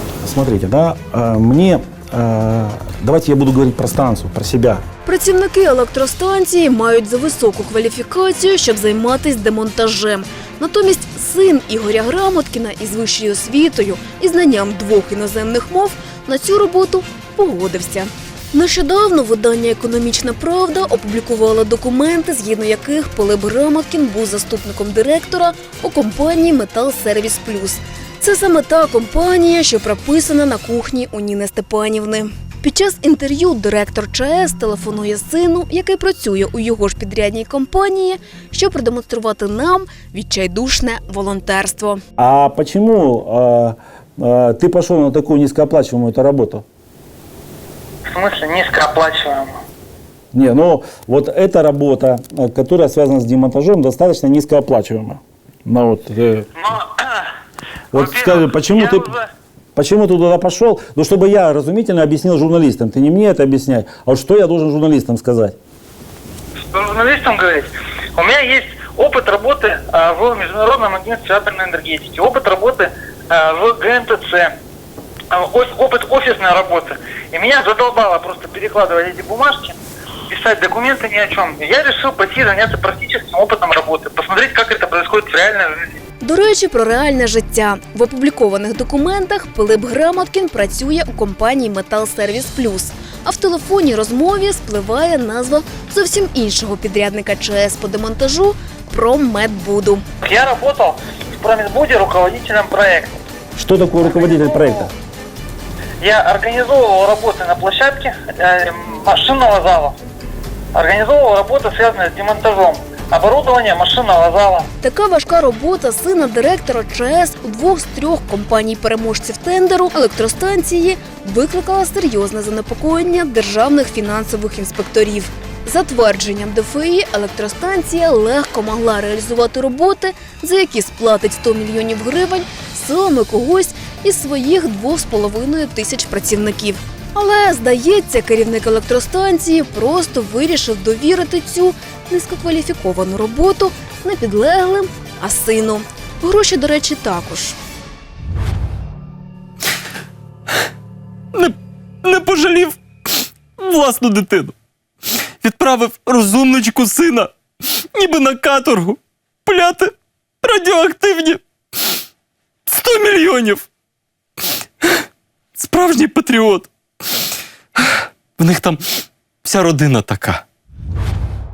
Смотрите, да, э, мне, э, давайте я буду говорить про станцию, про себя. Працівники електростанції мають за високу кваліфікацію, щоб займатися демонтажем. Натомість син Ігоря Грамоткіна із вищою освітою і знанням двох іноземних мов на цю роботу погодився. Нещодавно видання Економічна Правда опублікувало документи, згідно яких Пилип Грамоткін був заступником директора у компанії Метал Сервіс Плюс. Це саме та компанія, що прописана на кухні у Ніни Степанівни. Під час інтерв'ю директор ЧАЕС телефонує сину, який працює у його ж підрядній компанії, щоб продемонструвати нам відчайдушне волонтерство. А чому а, а, ти пішов на таку низькооплачувану роботу? В смысле низкооплачиваемо? Не, ну вот эта работа, э, которая связана с демонтажом, достаточно низкооплачиваема. Ну, вот, э, Но, ну, вот скажи, почему я ты... Уже... почему ты туда пошел? Ну, чтобы я разумительно объяснил журналистам. Ты не мне это объясняй, а вот что я должен журналистам сказать? Журналистам говорить? У меня есть опыт работы а, в Международном агентстве атомной энергетики, опыт работы а, в ГМТЦ, а, опыт офисной работы. И меня задолбало просто перекладывать эти бумажки, писать документы ни о чем. Я решил пойти заняться практическим опытом работы, посмотреть, как это происходит в реальной жизни. До речі, про реальне життя в опублікованих документах Пилип Грамоткін працює у компанії Метал Сервіс Плюс. А в телефонній розмові спливає назва зовсім іншого підрядника ЧС по демонтажу про медбуду. Я працював в Промедбуді руководителем проекту. Що таке руководитель проекту? Я організовував роботи на площадке э, машинного залу. Організовував работы, зв'язані з демонтажом. Оборудование машинного зала. Така важка робота сина директора ЧАЕС у двох з трьох компаній-переможців тендеру електростанції викликала серйозне занепокоєння державних фінансових інспекторів. За твердженням ДФІ, електростанція легко могла реалізувати роботи, за які сплатить 100 мільйонів гривень силами когось із своїх 2,5 тисяч працівників. Але здається, керівник електростанції просто вирішив довірити цю низькокваліфіковану роботу не підлеглим, а сину. Гроші, до речі, також. Не, не пожалів власну дитину. Відправив розумничку сина, ніби на каторгу, пляти радіоактивні 100 мільйонів. Справжній патріот. В них там вся родина така.